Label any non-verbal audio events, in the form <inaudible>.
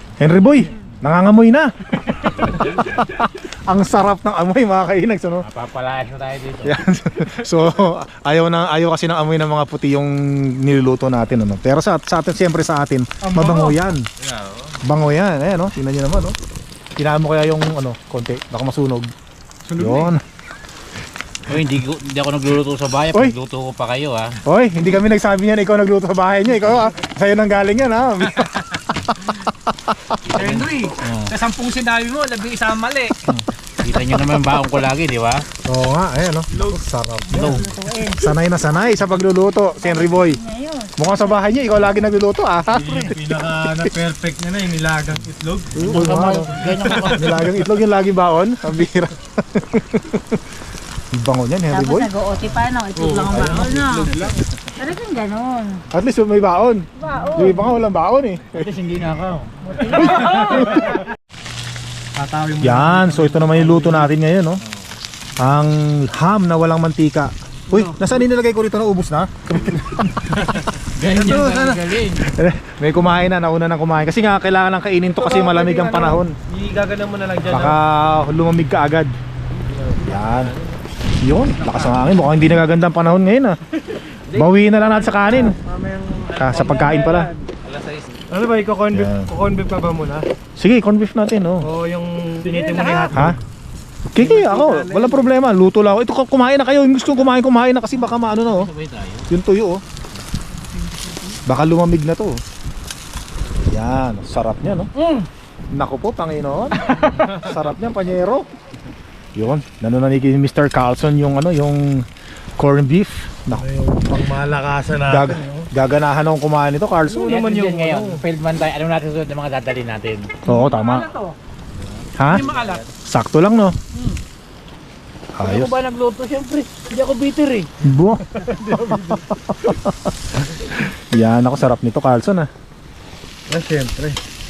Henry Boy, nangangamoy na. <laughs> Ang sarap ng amoy mga kainags, ano? Papalayas na tayo dito. Yan. <laughs> So, ayaw na ayaw kasi ng amoy ng mga puti yung niluluto natin ano. Pero sa sa atin siyempre sa atin, mabango 'yan. Bango 'yan. Ayan no, tingnan niyo naman no. Kinain mo kaya yung ano, konti, baka masunog. Yun. <laughs> Uy, hindi, ko- hindi ako nagluluto sa bahay. Uy! Pagluto ko pa kayo ha. Hoy, hindi kami nagsabi niyan ikaw nagluto sa bahay niyo, ikaw ah. Sa'yo nang galing yan ha. Henry, sa sampung sinabi mo, labing isang mali. Kita nyo naman baong ko lagi, di ba? Oo nga, ayan no. Sarap. Yan. Sanay na sanay sa pagluluto, si Henry Boy. Mukhang sa bahay niyo ikaw lagi nagluluto ah. Pinaka na perfect niya na yung nilagang itlog. Oo nga, no. Ganyan ako. Nilagang itlog yung lagi baon. Ang bihira. <laughs> Ang Bango niyan, Henry Tapos Boy. nag-OT pa, no? Itlog lang ang baon, no? Talagang ganon. At least may baon. Baon. Yung iba nga walang baon eh. At least hindi na ako. <laughs> Tatawin mo. Yan, so ito naman yung luto natin ngayon, no? Ang ham na walang mantika. Uy, nasaan nilagay ko rito na ubos na? <laughs> Ganyan ang galing. Eh, <laughs> may kumain na, nauna nang kumain. Kasi nga, kailangan lang kainin to kasi malamig ang panahon. Igagana mo na lang dyan. Baka lumamig ka agad. Yan. Yun, lakas ng hangin. Mukhang hindi nagaganda ang panahon ngayon ah. Bawiin na lang natin sa kanin. Ah, sa pagkain pala. Ano ba, iko-convict Yan. convict pa ba muna? Sige, corn beef natin, oh. O yung tinitin mo ni Ha? Kiki, ako, wala problema. Luto lang ako. Ito, kumain na kayo. Yung gusto kong kumain, kumain na kasi baka maano na, oh. Yung tuyo, oh. Baka lumamig na to. oh. Yan, sarap niya, no? Naku po, Panginoon. sarap niya, panyero. Yun, nanunan ni Mr. Carlson yung ano, yung corn beef. Naku, Yung pangmalakasan natin. gag gaganahan akong kumain nito, Carlson. Ano naman yung yung ngayon? ano? Failed man tayo. Ano natin susunod ng mga dadalhin natin? Oo, tama. Ha? Hindi maalat. Sakto lang, no? Ayos. ba nagluto? Siyempre, hindi ako bitter eh. Bo. <laughs> Yan ako sarap nito Carlson ah. Ah, syempre.